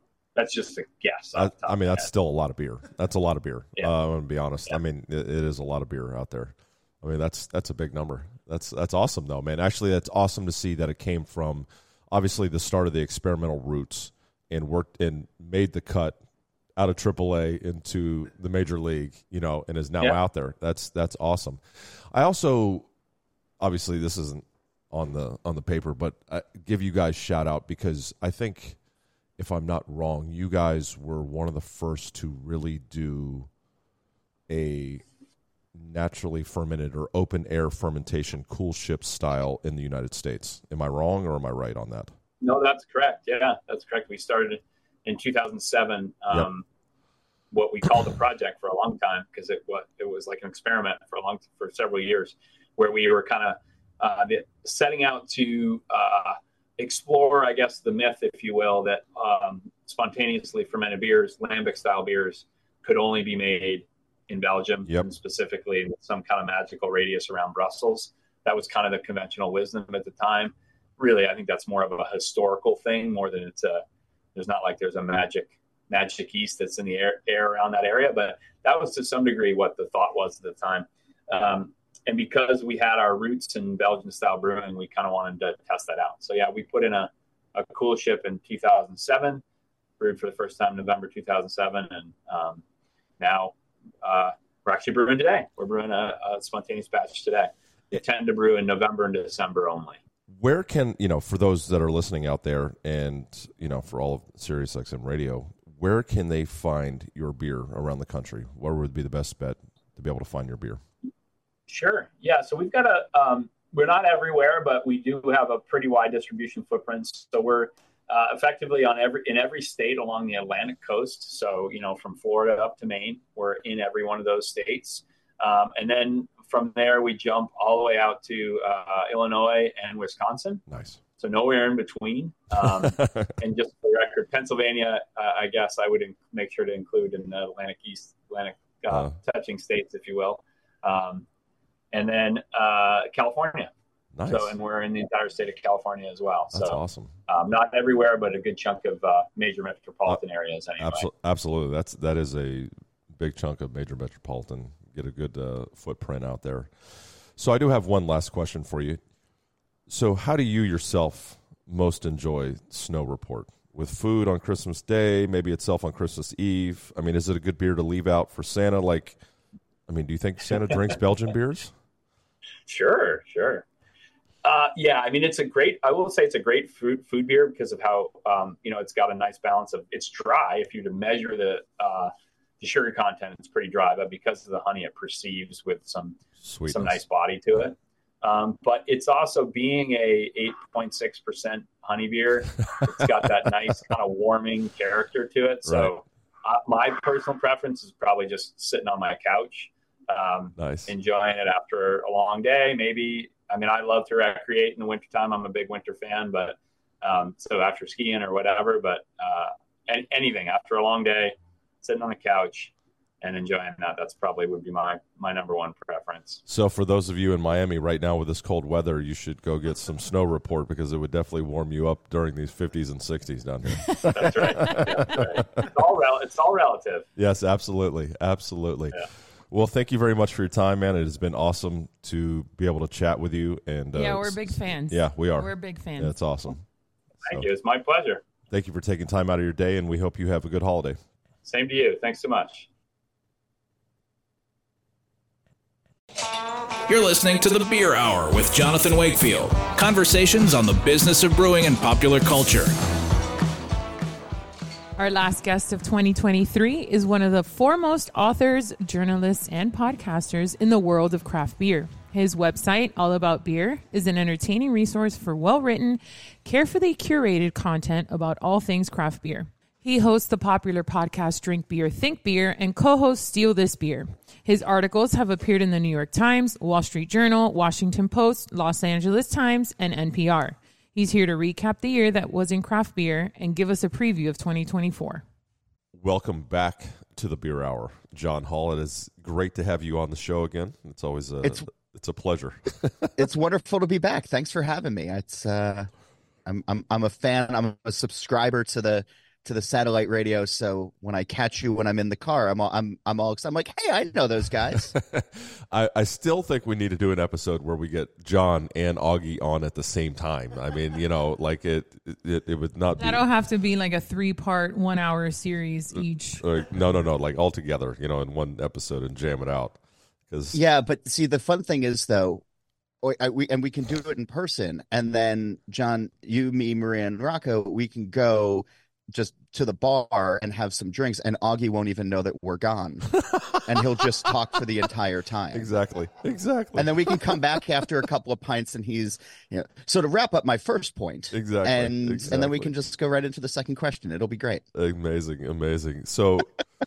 That's just a guess. I, I, mean, that's still a lot of beer. That's a lot of beer. Yeah. Uh, I'm gonna be honest. Yeah. I mean, it, it is a lot of beer out there. I mean, that's that's a big number. That's that's awesome, though, man. Actually, that's awesome to see that it came from obviously the start of the experimental roots and worked and made the cut out of AAA into the major league, you know, and is now yeah. out there. That's that's awesome. I also, obviously, this isn't on the on the paper, but I give you guys shout out because I think, if I'm not wrong, you guys were one of the first to really do a naturally fermented or open air fermentation coolship style in the United States. Am I wrong or am I right on that? No, that's correct. Yeah, that's correct. We started in 2007 um, yep. what we called a project for a long time because it was it was like an experiment for a long for several years where we were kind of uh, setting out to uh, explore, I guess, the myth, if you will, that um, spontaneously fermented beers, lambic style beers, could only be made in Belgium, yep. specifically some kind of magical radius around Brussels. That was kind of the conventional wisdom at the time. Really, I think that's more of a historical thing more than it's a there's not like there's a magic magic yeast that's in the air, air around that area, but that was to some degree what the thought was at the time. Um, and because we had our roots in Belgian style brewing, we kind of wanted to test that out. So yeah, we put in a, a coolship in 2007, brewed for the first time November 2007, and um, now uh, we're actually brewing today. We're brewing a, a spontaneous batch today. We tend to brew in November and December only where can you know for those that are listening out there and you know for all of Sirius XM radio where can they find your beer around the country where would be the best bet to be able to find your beer sure yeah so we've got a um, we're not everywhere but we do have a pretty wide distribution footprint so we're uh, effectively on every in every state along the atlantic coast so you know from florida up to maine we're in every one of those states um, and then from there, we jump all the way out to uh, Illinois and Wisconsin. Nice. So nowhere in between. Um, and just for the record, Pennsylvania, uh, I guess I would in- make sure to include in the Atlantic East, Atlantic uh, uh touching states, if you will. Um, and then uh, California. Nice. So, and we're in the entire state of California as well. That's so, awesome. Um, not everywhere, but a good chunk of uh, major metropolitan areas. Anyway. Absolutely, absolutely. That's that is a big chunk of major metropolitan get a good uh, footprint out there. So I do have one last question for you. So how do you yourself most enjoy Snow Report? With food on Christmas Day, maybe itself on Christmas Eve. I mean, is it a good beer to leave out for Santa? Like, I mean, do you think Santa drinks Belgian beers? Sure, sure. Uh, yeah, I mean, it's a great. I will say it's a great food food beer because of how um, you know it's got a nice balance of. It's dry if you to measure the uh, the sugar content it's pretty dry, but because of the honey, it perceives with some Sweetness. some nice body to it. Um, but it's also being a 8.6% honey beer. It's got that nice kind of warming character to it. So right. uh, my personal preference is probably just sitting on my couch, um, nice. enjoying it after a long day. Maybe, I mean, I love to recreate in the wintertime. I'm a big winter fan, but um, so after skiing or whatever, but uh, anything after a long day, sitting on the couch and enjoying that. That's probably would be my my number one preference. So for those of you in Miami right now with this cold weather, you should go get some snow report because it would definitely warm you up during these 50s and 60s down here. That's right. That's right. It's all rel- it's all relative. Yes, absolutely, absolutely. Yeah. Well, thank you very much for your time, man. It has been awesome to be able to chat with you. And uh, yeah, we're big fans. Yeah, we are. We're big fans. That's awesome. Thank so, you. It's my pleasure. Thank you for taking time out of your day, and we hope you have a good holiday. Same to you. Thanks so much. You're listening to the Beer Hour with Jonathan Wakefield. Conversations on the business of brewing and popular culture. Our last guest of 2023 is one of the foremost authors, journalists, and podcasters in the world of craft beer. His website, All About Beer, is an entertaining resource for well written, carefully curated content about all things craft beer. He hosts the popular podcast Drink Beer, Think Beer, and co hosts Steal This Beer. His articles have appeared in the New York Times, Wall Street Journal, Washington Post, Los Angeles Times, and NPR. He's here to recap the year that was in craft beer and give us a preview of 2024. Welcome back to the Beer Hour. John Holl, it is great to have you on the show again. It's always a it's, it's a pleasure. it's wonderful to be back. Thanks for having me. It's uh, I'm I'm I'm a fan. I'm a subscriber to the to the satellite radio. So when I catch you when I'm in the car, I'm all, I'm I'm all I'm like, hey, I know those guys. I, I still think we need to do an episode where we get John and Augie on at the same time. I mean, you know, like it it, it would not. That'll be, have to be like a three part, one hour series uh, each. Uh, no, no, no, like all together, you know, in one episode and jam it out. Because yeah, but see, the fun thing is though. I, we and we can do it in person, and then John, you, me, Maria, and Rocco, we can go just to the bar and have some drinks and Augie won't even know that we're gone. and he'll just talk for the entire time. Exactly. Exactly. And then we can come back after a couple of pints and he's you know so to wrap up my first point. Exactly. And exactly. and then we can just go right into the second question. It'll be great. Amazing, amazing. So